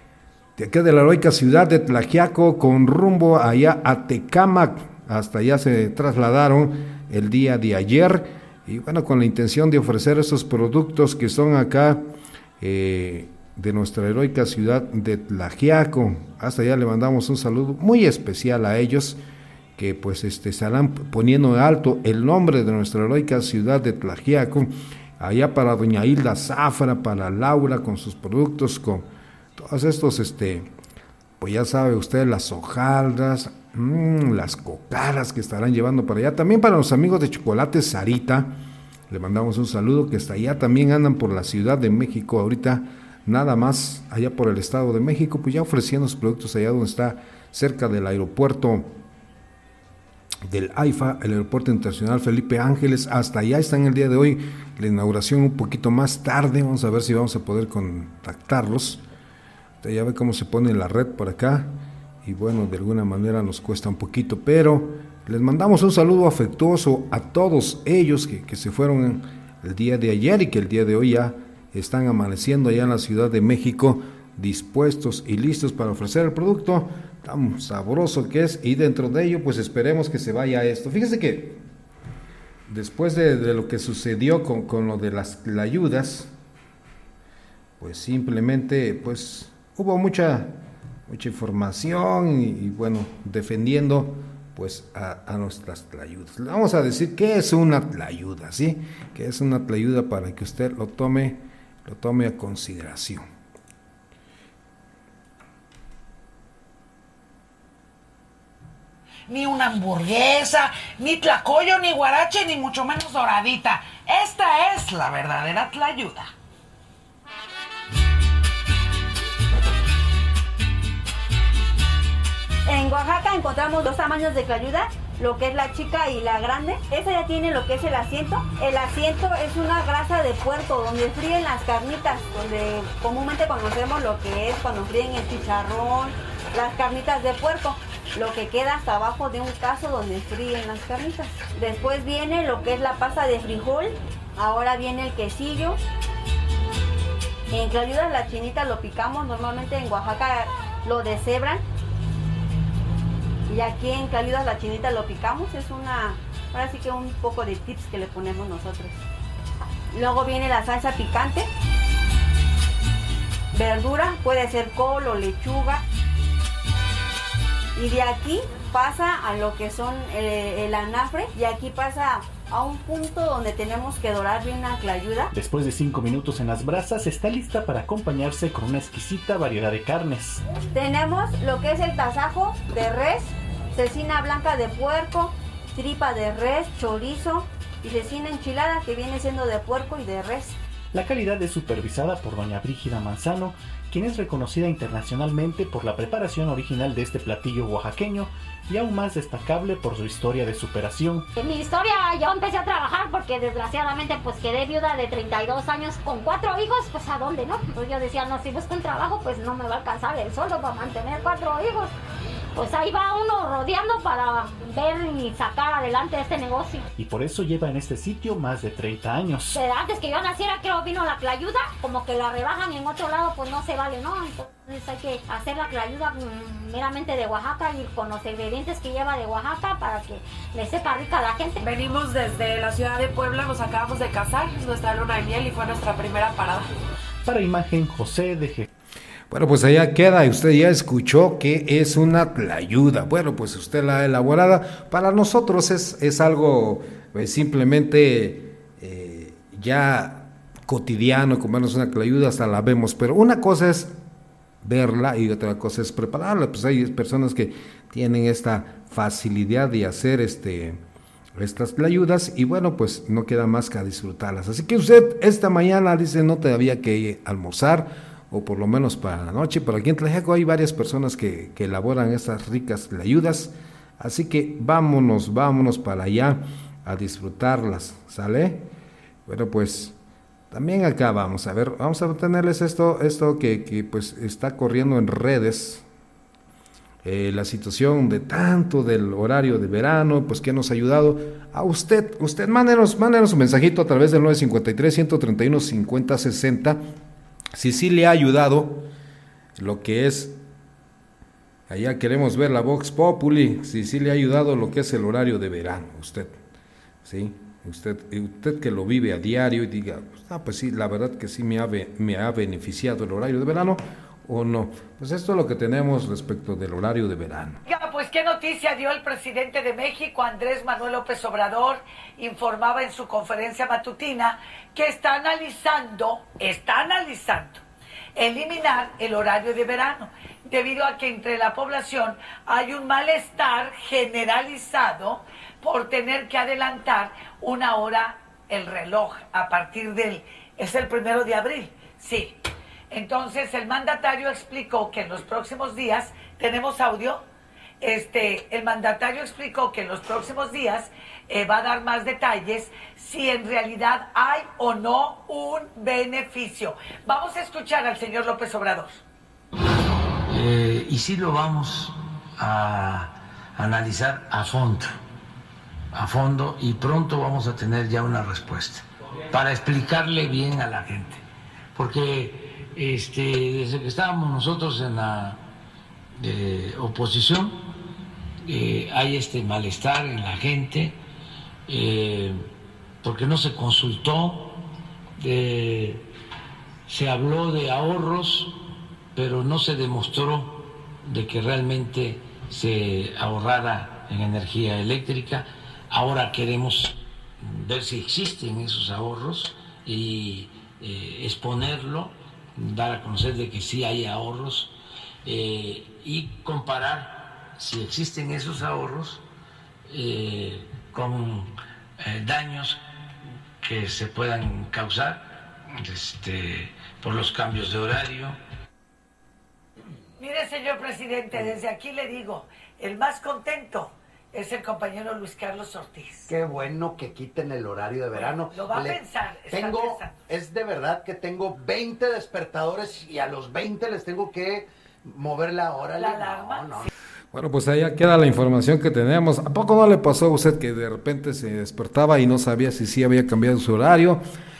de aquí de la heroica ciudad de Tlajiaco con rumbo allá a Tecámac. Hasta allá se trasladaron el día de ayer y bueno, con la intención de ofrecer esos productos que son acá eh, de nuestra heroica ciudad de Tlajiaco. Hasta allá le mandamos un saludo muy especial a ellos que pues este, estarán poniendo en alto el nombre de nuestra heroica ciudad de Tlajiaco, allá para doña Hilda Zafra, para Laura con sus productos, con todos estos, este, pues ya sabe usted, las hojaldas, mm, las cocaras que estarán llevando para allá. También para los amigos de Chocolate Sarita, le mandamos un saludo que hasta allá también andan por la Ciudad de México ahorita, nada más allá por el Estado de México, pues ya ofreciendo los productos allá donde está cerca del aeropuerto del AIFA, el Aeropuerto Internacional Felipe Ángeles. Hasta allá están el día de hoy. La inauguración un poquito más tarde. Vamos a ver si vamos a poder contactarlos. Ya ve cómo se pone la red por acá y bueno, de alguna manera nos cuesta un poquito, pero les mandamos un saludo afectuoso a todos ellos que, se fueron el día de ayer y que el día de hoy ya están amaneciendo allá en la Ciudad de México dispuestos y listos para ofrecer el producto tan sabroso que es y dentro de ello pues esperemos que se vaya esto. Fíjese que después de, lo que sucedió con, lo de las ayudas, pues simplemente pues hubo mucha mucha información y, bueno defendiendo pues a, nuestras tlayudas. vamos a decir qué es una tlayuda, ¿sí? Que es una tlayuda para que usted lo tome, lo tome a consideración. Ni una hamburguesa, ni tlacoyo, ni guarache, ni mucho menos doradita. Esta es la verdadera tlayuda. En Oaxaca encontramos dos tamaños de clayuda, lo que es la chica y la grande. Esa ya tiene lo que es el asiento. El asiento es una grasa de puerco donde fríen las carnitas, donde comúnmente conocemos lo que es cuando fríen el chicharrón, las carnitas de puerco lo que queda hasta abajo de un caso donde fríen las carnitas. Después viene lo que es la pasta de frijol, ahora viene el quesillo. En Clayudas la chinita lo picamos, normalmente en Oaxaca lo deshebran y aquí en Calidas la chinita lo picamos, es una, ahora sí que un poco de tips que le ponemos nosotros. Luego viene la salsa picante, verdura, puede ser col o lechuga. Y de aquí pasa a lo que son eh, el anafre y aquí pasa a un punto donde tenemos que dorar bien la clayuda. Después de 5 minutos en las brasas, está lista para acompañarse con una exquisita variedad de carnes. Tenemos lo que es el tasajo de res, cecina blanca de puerco, tripa de res, chorizo y cecina enchilada que viene siendo de puerco y de res. La calidad es supervisada por doña Brígida Manzano, quien es reconocida internacionalmente por la preparación original de este platillo oaxaqueño y aún más destacable por su historia de superación. En mi historia yo empecé a trabajar porque desgraciadamente pues quedé viuda de 32 años con cuatro hijos, pues a dónde, ¿no? Pues yo decía, no, si busco un trabajo pues no me va a alcanzar el sueldo para mantener cuatro hijos pues ahí va uno rodeando para ver y sacar adelante este negocio. Y por eso lleva en este sitio más de 30 años. Pero antes que yo naciera, creo vino la clayuda, como que la rebajan y en otro lado pues no se vale, ¿no? Entonces hay que hacer la clayuda mm, meramente de Oaxaca y con los ingredientes que lleva de Oaxaca para que le sepa rica a la gente. Venimos desde la ciudad de Puebla, nos acabamos de casar, nuestra luna de miel y fue nuestra primera parada. Para imagen José de G. Bueno, pues allá queda y usted ya escuchó que es una tlayuda. Bueno, pues usted la ha elaborada. Para nosotros es, es algo pues, simplemente eh, ya cotidiano, comernos una tlayuda, hasta la vemos. Pero una cosa es verla y otra cosa es prepararla. Pues hay personas que tienen esta facilidad de hacer este estas tlayudas y bueno, pues no queda más que disfrutarlas. Así que usted esta mañana dice no te había que almorzar o por lo menos para la noche. Pero aquí en Tlajaco hay varias personas que, elaboran esas ricas ayudas, así que vámonos, vámonos para allá a disfrutarlas, ¿sale? Bueno, pues también acá vamos a ver, vamos a tenerles esto, esto que, pues está corriendo en redes, eh, la situación de tanto del horario de verano, pues que nos ha ayudado a usted. Usted mándenos, mándenos un mensajito a través del 953 131 5060 si sí le ha ayudado lo que es, allá queremos ver la Vox Populi, si sí le ha ayudado lo que es el horario de verano, usted, ¿sí? Usted, usted que lo vive a diario y diga, ah, pues sí, la verdad que sí me ha, me ha beneficiado el horario de verano, o no. Pues esto es lo que tenemos respecto del horario de verano. Ya, pues qué noticia dio el presidente de México, Andrés Manuel López Obrador, informaba en su conferencia matutina que está analizando, está analizando eliminar el horario de verano, debido a que entre la población hay un malestar generalizado por tener que adelantar una hora el reloj a partir del, es el primero de abril, sí, entonces el mandatario explicó que en los próximos días, tenemos audio, este, el mandatario explicó que en los próximos días eh, va a dar más detalles si en realidad hay o no un beneficio. Vamos a escuchar al señor López Obrador. Eh, y sí lo vamos a analizar a fondo, a fondo, y pronto vamos a tener ya una respuesta para explicarle bien a la gente porque este, desde que estábamos nosotros en la oposición, eh, hay este malestar en la gente, eh, porque no se consultó, se habló de ahorros, pero no se demostró de que realmente se ahorrara en energía eléctrica. Ahora queremos ver si existen esos ahorros y eh, exponerlo, dar a conocer de que sí hay ahorros eh, y comparar si existen esos ahorros eh, con daños que se puedan causar este, por los cambios de horario. Mire, señor presidente, desde aquí le digo, el más contento es el compañero Luis Carlos Ortiz. Qué bueno que quiten el horario de verano. lo va a pensar. tengo, es de verdad que tengo 20 despertadores y a los 20 les tengo que mover la hora. La alarma. Bueno, pues ahí queda la información que tenemos. ¿A poco no le pasó a usted que de repente se despertaba y no sabía si sí había cambiado su horario,